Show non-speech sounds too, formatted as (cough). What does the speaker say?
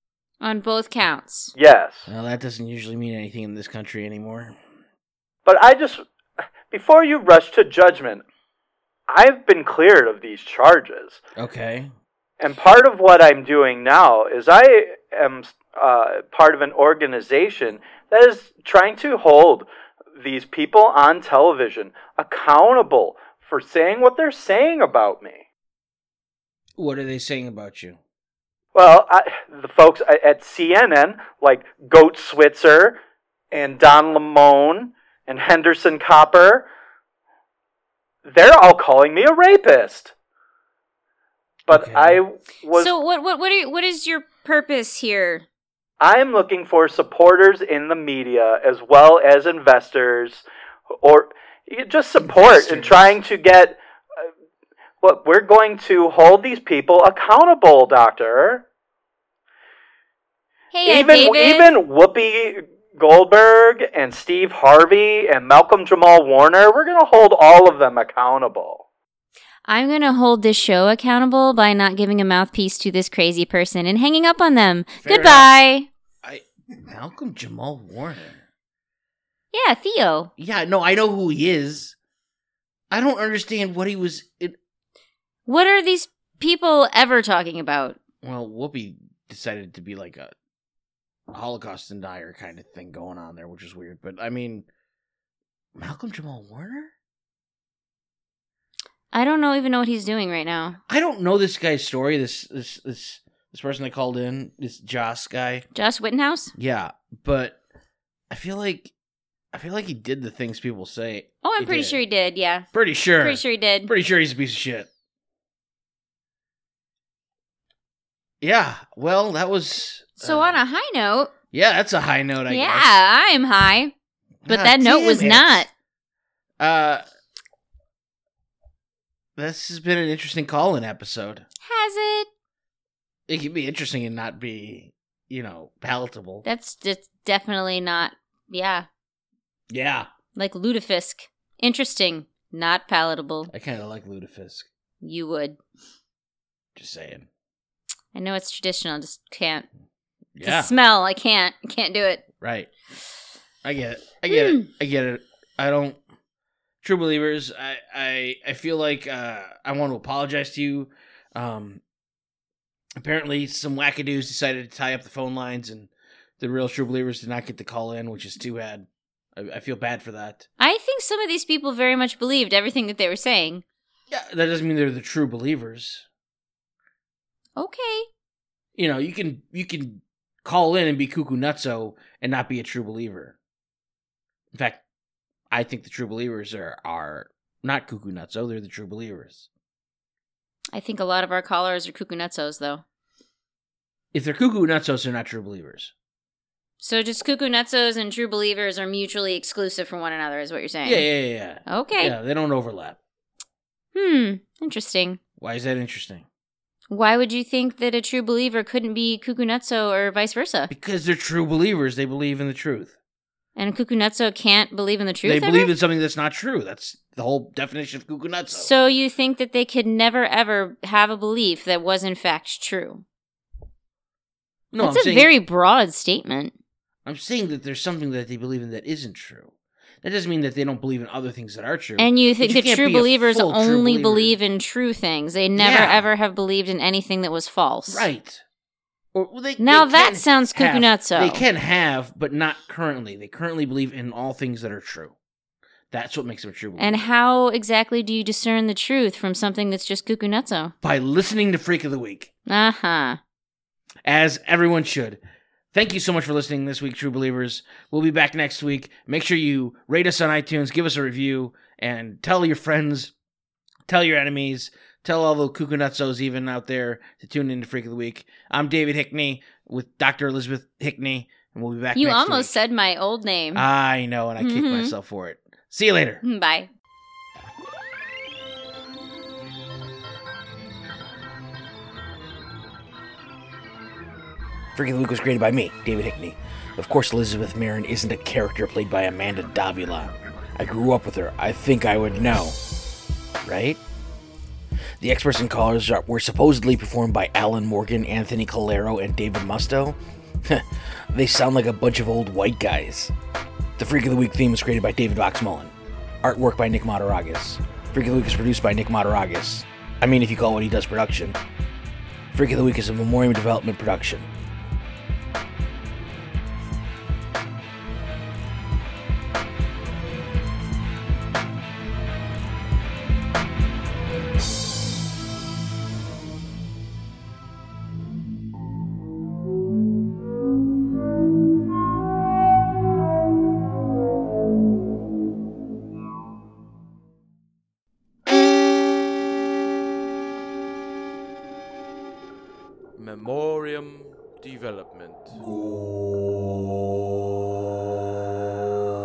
On both counts. Yes, Well, that doesn't usually mean anything in this country anymore. but I just before you rush to judgment, I've been cleared of these charges. Okay. And part of what I'm doing now is I am uh, part of an organization that is trying to hold these people on television accountable for saying what they're saying about me. What are they saying about you? Well, I, the folks a- at CNN, like Goat Switzer and Don Lemon and Henderson Copper, they're all calling me a rapist. But Okay. I was so what what what are you, what is your purpose here? I am looking for supporters in the media as well as investors or you just support in Investors. trying to get uh, what we're going to hold these people accountable, doctor. Hey, uh, even David. even Whoopi Goldberg and Steve Harvey and Malcolm Jamal Warner, we're going to hold all of them accountable. I'm going to hold this show accountable by not giving a mouthpiece to this crazy person and hanging up on them. Fair Goodbye. Malcolm Jamal Warner. Yeah, Theo. Yeah, no, I know who he is. I don't understand what he was. It, What are these people ever talking about? well, Whoopi decided to be like a Holocaust denier kind of thing going on there, which is weird. But I mean, Malcolm Jamal Warner? I don't know even know what he's doing right now. I don't know this guy's story. This this this this person that called in, this Joss guy. Josh Wittenhouse? Yeah, but I feel like I feel like he did the things people say. Oh, I'm He pretty did. sure he did. Yeah. Pretty sure. Pretty sure he did. Pretty sure he's a piece of shit. Yeah. Well, that was. So uh, on a high note, yeah, that's a high note. I yeah, guess. I'm high, but God that note damn was it. not. Uh, this has been an interesting call-in episode. Has it? It can be interesting and not be, you know, palatable. That's just definitely not. Yeah, yeah, like lutefisk. Interesting, not palatable. I kind of like Ludafisk. You would. Just saying. I know it's traditional. I just can't. It's Yeah. The smell. I can't. Can't do it. Right. I get it. I Hmm. get it. I get it. I don't true believers, I I, I feel like uh I want to apologize to you. Um apparently some wackadoos decided to tie up the phone lines and the real true believers did not get the call in, which is too bad. I, I feel bad for that. I think some of these people very much believed everything that they were saying. Yeah, that doesn't mean they're the true believers. Okay. You know, you can you can call in and be cuckoo nutso and not be a true believer. In fact, I think the true believers are are not cuckoo nutso, they're the true believers. I think a lot of our callers are cuckoo-nutsos, though. If they're cuckoo nutsos, they're not true believers. So just cuckoo-nutsos and true believers are mutually exclusive from one another, is what you're Yeah, saying. yeah, yeah, yeah. Okay. Yeah, they don't overlap. Hmm. Interesting. Why is that interesting? Why would you think that a true believer couldn't be Kukunetso or vice versa? Because they're true believers. They believe in the truth. And a Kukunetso can't believe in the truth. they ever? believe in something that's not true. That's the whole definition of Kukunatsu. So you think that they could never ever have a belief that was in fact true? no, that's I'm a saying, very broad statement. I'm saying that there's something that they believe in that isn't true. That doesn't mean that they don't believe in other things that are true. And you but think that can't true be a believers full true only believer. believe in true things. They never Yeah. ever have believed in anything that was false. right? Or well, they, Now they that can sounds have- Kukunatsu. They can have, but not currently. They currently believe in all things that are true. That's what makes them a true. And believer. how exactly do you discern the truth from something that's just kukunetso? by listening to Freak of the Week. Uh-huh. as everyone should. Thank you so much for listening this week, true believers. We'll be back next week. Make sure you rate us on iTunes, give us a review, and tell your friends, tell your enemies, tell all the cuckonutzos even out there to tune in to Freak of the Week. I'm David Hickney with Dr. Elizabeth Hickney, and we'll be back You next almost week. Uh, said my old name. I know, and I kicked Mhm. myself for it. See you later. (laughs) Bye. Freak of the Week was created by me, David Hickney. Of course, Elizabeth Mirren isn't a character played by Amanda Davila. I grew up with her. I think I would know. Right? The experts and callers are, were supposedly performed by Alan Morgan, Anthony Calero, and David Musto. (laughs) they sound like a bunch of old white guys. The Freak of the Week theme was created by David Vox Mullen. Artwork by Nick Mataragas. Freak of the Week is produced by Nick Mataragas. I mean, if you call what he does production. Freak of the Week is a memoriam development production. Memoriam development.